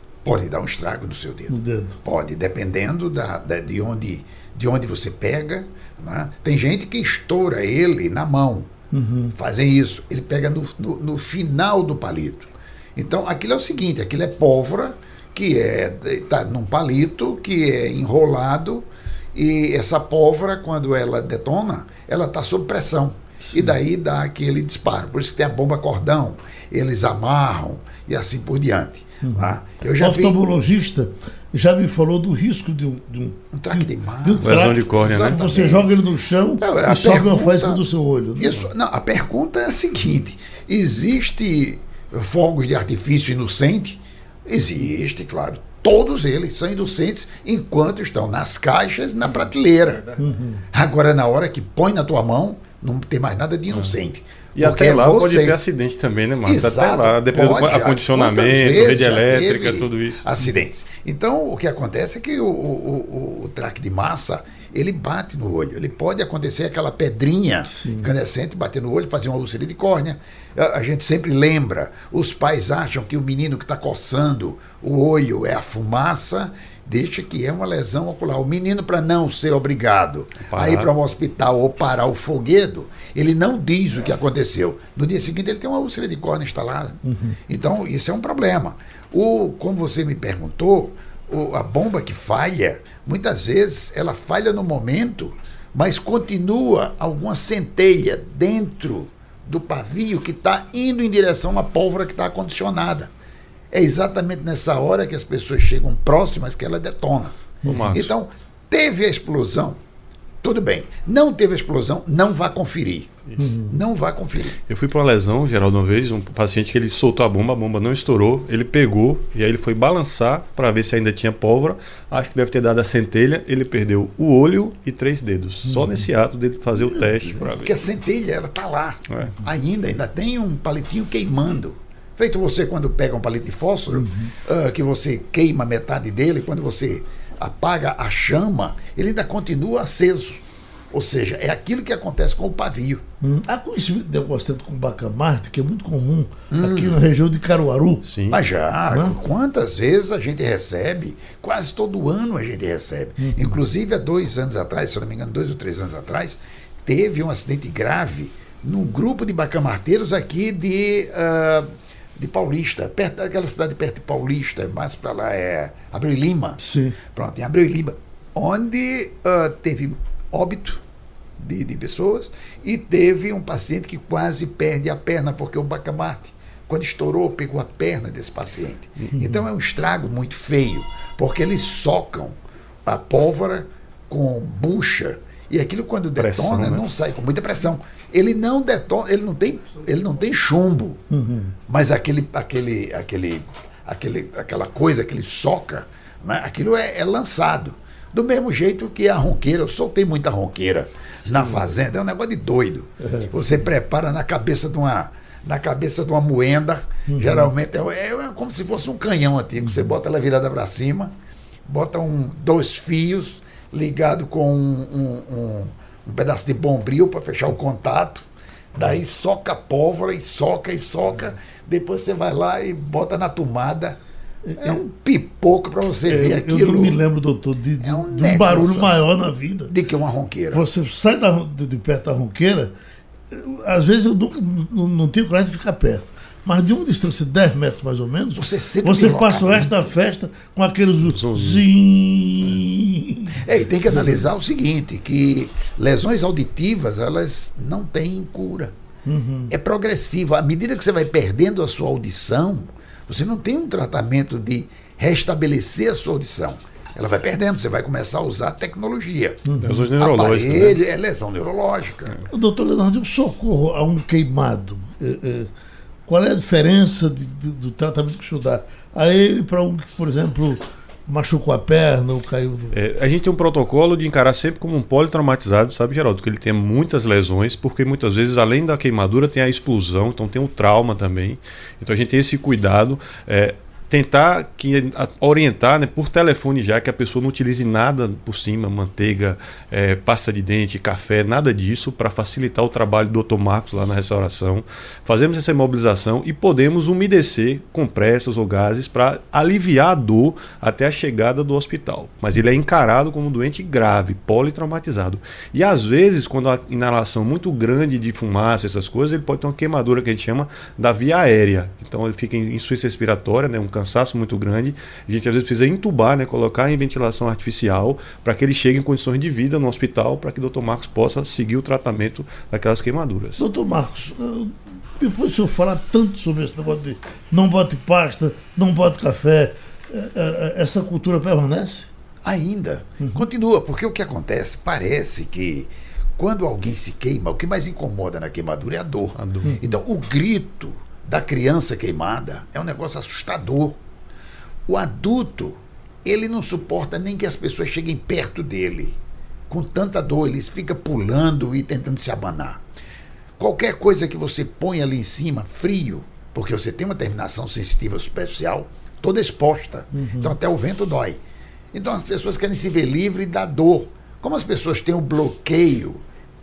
Pode dar um estrago no seu dedo. No dedo. Pode, dependendo da, da, de, onde, de onde você pega. Né? Tem gente que estoura ele na mão. Uhum. Fazem isso. Ele pega no, no, no final do palito. Então, aquilo é o seguinte: aquilo é pólvora, que é tá num palito, que é enrolado, e essa pólvora, quando ela detona, ela está sob pressão. E daí dá aquele disparo. Por isso que tem a bomba cordão, eles amarram e assim por diante. Uhum. Tá? Eu já o oftalmologista vi... já me falou do risco de um, de um, um traque de imagem. De um traque, de córnea, né? Você joga ele no chão não, e sobe uma faísca do seu olho. Não? Isso, não, a pergunta é a seguinte: existe fogos de artifício inocente? Existe, claro. Todos eles são inocentes enquanto estão nas caixas na prateleira. Uhum. Agora, na hora que põe na tua mão, não tem mais nada de inocente. E até é lá você... pode ter acidente também, né, Marcos? Exato, até lá, dependendo do acondicionamento, rede elétrica, tudo isso. Acidentes. Então, o que acontece é que o, o, o, o traque de massa ele bate no olho. Ele pode acontecer aquela pedrinha Sim. incandescente bater no olho, fazer uma úlcera de córnea. A, a, gente sempre lembra, os pais acham que o menino que está coçando o olho é a fumaça deixa que é uma lesão ocular. O menino, para não ser obrigado Parar. a ir para um hospital ou parar o foguedo, ele não diz o que aconteceu. No dia seguinte, ele tem uma úlcera de córnea instalada. Então, isso é um problema. O, como você me perguntou, o- a bomba que falha, muitas vezes ela falha no momento, mas continua alguma centelha dentro do pavio que está indo em direção à pólvora que está acondicionada. É exatamente nessa hora que as pessoas chegam próximas que ela detona. Então, teve a explosão, tudo bem. Não teve a explosão, não vá conferir. Não vá conferir. Eu fui para uma lesão, Geraldo, uma vez, um paciente que ele soltou a bomba, a bomba não estourou, ele pegou e aí ele foi balançar para ver se ainda tinha pólvora. Acho que deve ter dado a centelha, ele perdeu o olho e três dedos. Só nesse ato dele fazer o teste para Porque a ver. centelha, ela está lá. É. Ainda, ainda tem um palitinho queimando. Feito você quando pega um palito de fósforo, ah, que você queima metade dele, quando você apaga a chama, ele ainda continua aceso. Ou seja, é aquilo que acontece com o pavio. Hum. Há conhecimento de negociante com bacamarte, que é muito comum aqui na região de Caruaru. Sim. Mas já, Hum. quantas vezes a gente recebe? Quase todo ano a gente recebe. Uhum. Inclusive, há dois anos atrás, se eu não me engano, dois ou três anos atrás, teve um acidente grave num grupo de bacamarteiros aqui de, ah, de Paulista, perto daquela cidade perto de Paulista, mais para lá é Abreu e Lima. Sim. Pronto, em Abreu e Lima, onde ah, teve óbito de, de pessoas e teve um paciente que quase perde a perna, porque o bacamarte, quando estourou, pegou a perna desse paciente. Então é um estrago muito feio, porque eles socam a pólvora com bucha. E aquilo quando Pressão, detona, né? não sai com muita pressão. Ele não detona, ele não tem, ele não tem chumbo. Mas aquele, aquele, aquele, aquele, aquela coisa que ele soca, né, aquilo é, é lançado. Do mesmo jeito que a ronqueira, eu soltei muita ronqueira na fazenda, é um negócio de doido. Você prepara na cabeça de uma, na cabeça de uma moenda, geralmente é, é- é como se fosse um canhão antigo. Você bota ela virada para cima, bota um, dois fios ligado com um, um- um- um pedaço de bombril para fechar o contato. Daí soca a pólvora e soca e soca. Depois você vai lá e bota na tomada. É um pipoco para você ver É, eu aquilo. não me lembro, doutor, de, de- É um de um barulho maior na vida. De que uma ronqueira. Você sai da, de, de perto da ronqueira, eu- às vezes eu nunca, não, não tenho coragem de ficar perto. Mas de uma distância de 10 metros mais ou menos, Você sempre você passa o local. resto da festa com aquele Zumbi. zin. É, e tem que analisar o seguinte, que lesões auditivas, elas não têm cura. É progressivo. À medida que você vai perdendo a sua audição, você não tem um tratamento de restabelecer a sua audição. Ela vai perdendo, você vai começar a usar tecnologia. Lesões neurológicas. né? Aparelho, é lesão neurológica. Doutor Leonardo, o socorro a um queimado, é, é, qual é a diferença de- de- do tratamento que o senhor dá a ele para um que, por exemplo, machucou a perna ou caiu do. É, a gente tem um protocolo de encarar sempre como um politraumatizado, sabe, Geraldo? Que ele tem muitas lesões, porque muitas vezes, além da queimadura, tem a explosão, então tem o trauma também. Então a gente tem esse cuidado. é, tentar que, orientar né, por telefone já que a pessoa não utilize nada por cima, manteiga, é, pasta de dente, café, nada disso, para facilitar o trabalho do Dr. Marcos lá na restauração. Fazemos essa imobilização e podemos umedecer compressas ou gases para aliviar a dor até a chegada do hospital. Mas ele é encarado como um doente grave, politraumatizado. E às vezes, quando a inalação muito grande de fumaça, essas coisas, ele pode ter uma queimadura que a gente chama da via aérea. Então ele fica em insuficiência respiratória, né, um cansaço muito grande. A gente às vezes precisa entubar, né, colocar em ventilação artificial para que ele chegue em condições de vida no hospital, para que o Dr. Marcos possa seguir o tratamento daquelas queimaduras. Doutor Marcos, eh, depois do senhor falar tanto sobre esse negócio de não bote pasta, não bote café, eh, eh, essa cultura permanece? Ainda. Continua, porque o que acontece? Parece que quando alguém se queima, o que mais incomoda na queimadura é a dor. A dor. Então, o grito da criança queimada é um negócio assustador. O adulto, ele não suporta nem que as pessoas cheguem perto dele. Com tanta dor, ele fica pulando e tentando se abanar. Qualquer coisa que você põe ali em cima, frio, porque você tem uma terminação sensitiva superficial, toda exposta. Então até o vento dói. Então as pessoas querem se ver livre da dor. Como as pessoas têm o bloqueio